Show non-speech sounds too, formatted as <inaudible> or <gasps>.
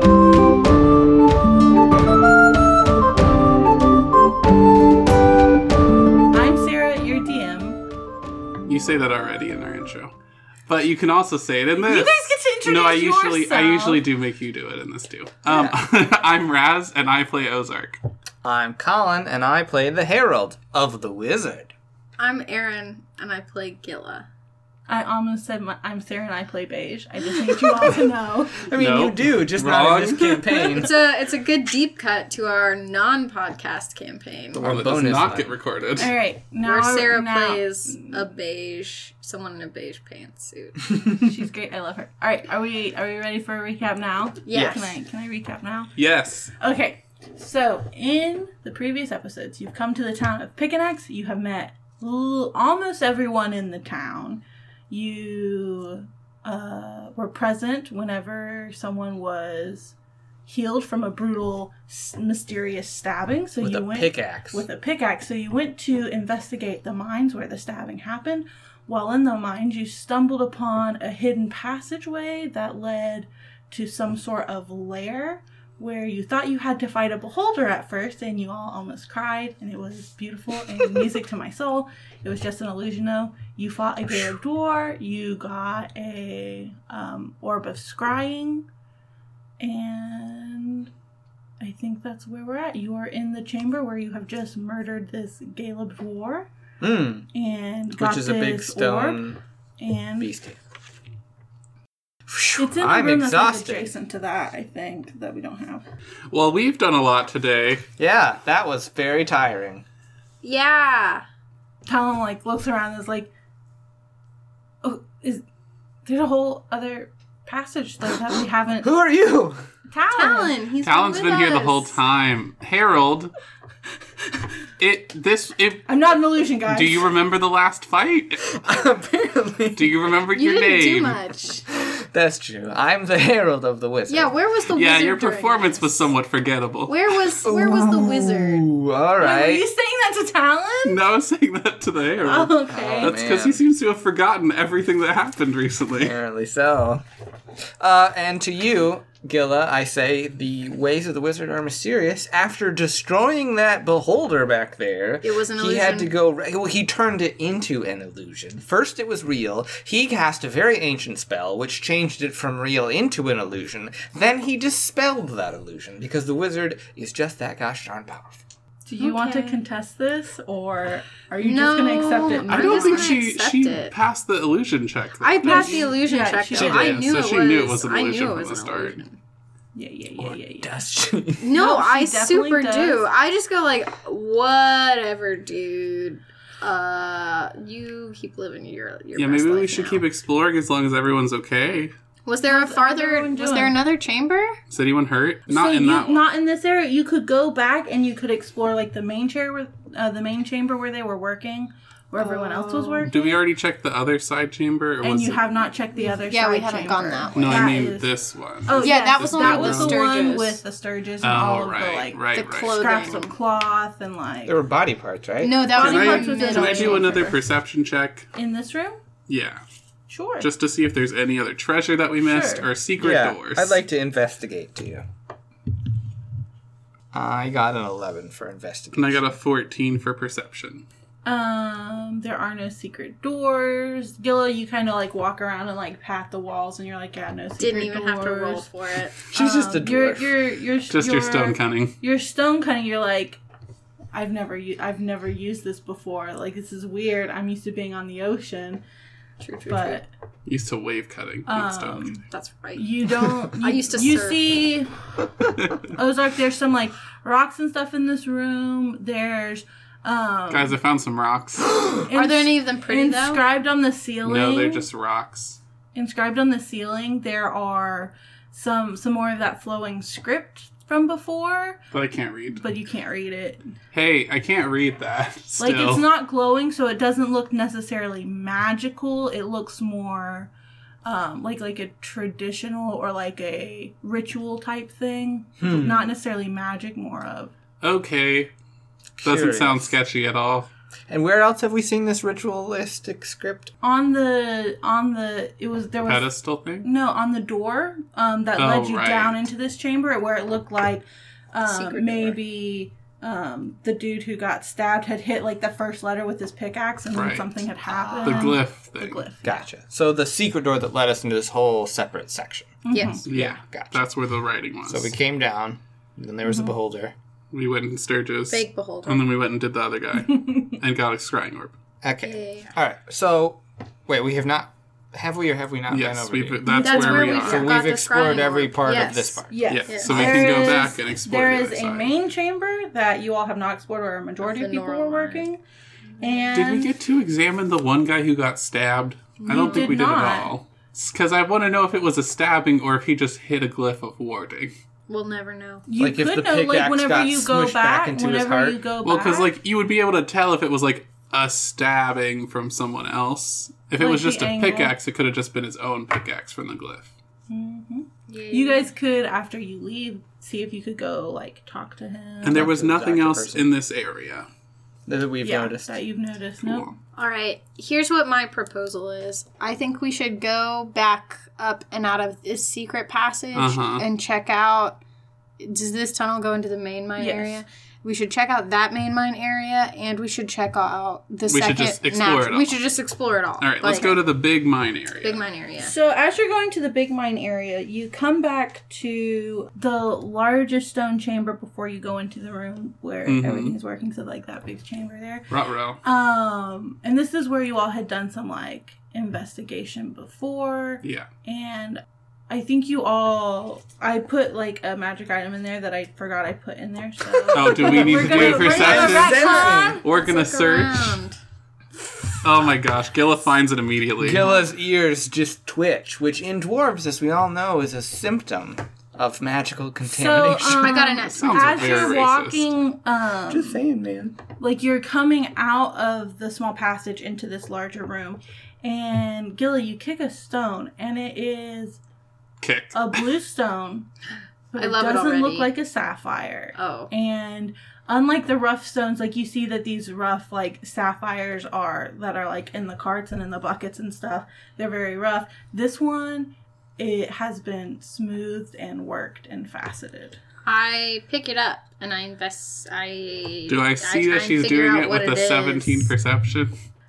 I'm Sarah, your DM. You say that already in our intro, but you can also say it in this. guys get to introduce No, I usually I yourself. usually do make you do it in this too. Um, <laughs> I'm Raz and I play Ozark. I'm Colin, and I play the Herald of the Wizard. I'm Erin, and I play Gilla. I almost said my, I'm Sarah and I play beige. I just need you all to know. I mean, No. you do, just not in this Wrong. <laughs> campaign. It's a it's a good deep cut to our non-podcast campaign Or that does bonus not line. get recorded. All right, now where Sarah now- plays a beige someone in a beige pantsuit. She's great. I love her. All right, are we are we ready for a recap now? Yes. Can I can I recap now? Yes, Okay, so in the previous episodes, you've come to the town of Pickaxe. You have met l- almost everyone in the town. You uh, were present whenever someone was healed from a brutal, s- mysterious stabbing. So With you a went pickaxe. with a pickaxe. So you went to investigate the mines where the stabbing happened. While in the mines, you stumbled upon a hidden passageway that led to some sort of lair where you thought you had to fight a beholder at first and you all almost cried and it was beautiful and music to my soul. It was just an illusion though. You fought a Gaelic Dwar, you got a um, orb of scrying, and I think that's where we're at. You are in the chamber where you have just murdered this Galeb Dwar Hmm, and got which is a this big orb stone and beastie. it's in the I'm room that's exhausted. like adjacent to that. I think that we don't have. well, we've done a lot today. Yeah, that was very tiring. Yeah. Talon like looks around and is like, "Oh, is there's a whole other passage though that <gasps> we haven't." Who are you? <laughs> Talon, Talon, he's Talon's with been here the us. whole time. Harold, it this it. I'm not an illusion, guys. Do you remember the last fight? Apparently. Do you remember You your didn't name? do much. That's true. I'm the Herald of the Wizard. <laughs> Yeah, where was the Yeah, wizard? your during performance this? was somewhat forgettable. Where was where was <laughs> the wizard? Ooh, all Wait, were right. you saying that to Talon? No, I was saying that to the Harold. Oh, <laughs> okay. That's because he man. seems to have forgotten everything that happened recently. Apparently so. Uh, and to you, Gilla, I say the ways of the wizard are mysterious. After destroying that beholder back there, It was an he had illusion. to go. Re- well, he turned it into an illusion. First, it was real. He cast a very ancient spell, which changed it from real into an illusion. Then he dispelled that illusion because the wizard is just that gosh darn powerful. Do you want to Okay. contest this, or are you just going to No, accept it? and I I move I'm don't on? just think gonna she accept she it. passed the illusion check. though. I passed the she- illusion yeah, check she though. did. I Yeah, knew so it she was. knew it was an I illusion knew it from was the an start. illusion. Yeah, yeah, yeah, yeah, yeah. Does <laughs> she? no No, she I definitely super does. do. I just go like, whatever, dude. Uh, you keep living your your. yeah, best maybe we life should now. keep exploring as long as everyone's okay. Was there a How's farther? everyone Was doing? there another chamber? Is anyone hurt? Not so in you, that. one. not in this area. You could go back and you could explore like the main chair, where, uh, the main chamber where they were working, where everyone else was Oh. working. Did we already check the other side chamber? Or and was you it- have not checked the other. Yeah, we side haven't chamber. gone that way. No, I mean is- this one. Oh Yeah, yes, that was the that one was with the one Sturgis. with the Sturges Oh, and all right, of the like right, the right. clothes- scraps of Clothing. cloth and like There were body parts, right? No, that was Can in I, our Body parts middle. was can I do chamber. another perception check in this room. yeah, Sure. just to see if there's any other treasure that we missed Sure. or secret Yeah, doors. I'd like to investigate too. I got an 11 for investigation. And I got a 14 for perception. Um, there are no secret doors. Gilla, you kind of like walk around and like pat the walls, and you're like, yeah, no secret Didn't even have to roll doors. for it. She's just a Um, You're, dwarf. you're, you're, Just your stone cunning. Your stone cutting. You're like, I've never, u- I've never used this before. Like this is weird. I'm used to being on the ocean, True, true, but Used to wave cutting, not stone. Um, cutting. true. That's right. <laughs> you don't. You, I used to You surf. <laughs> see, Ozark. There's some like rocks and stuff in this room. There's, um, Guys, I found some <gasps> rocks. Are there any of them pretty though? inscribed on the ceiling? no, they're just rocks. inscribed on the ceiling there are some some more of that flowing script from before But I can't read. but you can't read it Hey, I can't read that. Still. like it's not glowing so it doesn't look necessarily magical it looks more um, like like a traditional or like a ritual type thing Hmm. not necessarily magic more of okay. Doesn't Curious. sound sketchy at all. And where else have we seen this ritualistic script? On the on the it was there was Pedestal thing? no on the door um, that Oh, led you right. down into this chamber where it looked like Secret um, door. maybe um, the dude who got stabbed had hit like the first letter with his pickaxe and then Right. something had Ah. The happened. glyph The thing. glyph. Gotcha. So the secret door that led us into this whole separate section. Mhm. Yes. Yeah. Gotcha. That's where the writing was. So we came down, and then there was Mhm. a beholder. We went in Sturgis. Fake beholder. And then we went and did the other <laughs> guy and got a scrying orb. Okay. Yay. All right. So, wait, we have not. Have we or have we not been yes, over we've, here? that's, where, we, are. So got we've the explored scrying every orb. part of Yes. this part. Yes. Yeah, Yes. so we can go There back is- and explore. There the is other a side. main chamber that you all have not explored where a majority That's of the people were normal one. working. And Did we get to examine the one guy who got stabbed? I don't think did we did not. at all. Because I want to know if it was a stabbing or if he just hit a glyph of warding. We'll never know. you Like, if could the know like pickaxe whenever got you go smushed back, back into his whenever heart? you go Well, back. because like you would be able to tell if it was like a stabbing from someone else. If it Like was just the a angle. pickaxe, it could have just been his own pickaxe from the glyph. Mhm. Yay. you guys could after you leave see if you could go like talk to him. And there Talk was to the nothing doctor else person. in this area. That we've yeah, noticed. that you've noticed. No, Cool. All right, here's what my proposal is. I think we should go back up and out of this secret passage Uh-huh. and check out. Does this tunnel go into the main mine Yes. area? We should check out that main mine area, and we should check out the should second. just explore nat- it all. We should just explore it all. All right, let's Like, go to the big mine area. big mine area. So as you're going to the big mine area, you come back to the largest stone chamber before you go into the room where Mhm. everything is working. So like that big chamber there. Ruh-roh. Um, and this is where you all had done some like investigation before, <laughs> Yeah. and I think you all I put like a magic item in there that I forgot I put in there. So <laughs> Oh, do we need We're to gonna- do we're gonna perception? wrap- We're gonna Let's look search. around. Oh my gosh, Gilla finds it immediately. Gilla's ears just twitch, which in dwarves, as we all know, is a symptom of magical So, contamination. <laughs> um, Oh, I got a net. Sounds as very you're racist. walking, um, just saying, man. like you're coming out of the small passage into this larger room and gilly you kick a stone and it is Kicked. a blue stone but I it love it doesn't already. look like a sapphire Oh, and unlike the rough stones like you see that these rough like sapphires are that are like in the carts and in the buckets and stuff they're very rough this one it has been smoothed and worked and faceted I pick it up and I invest. I Do I see try that and she's figure doing out it what with a is. 17 perception?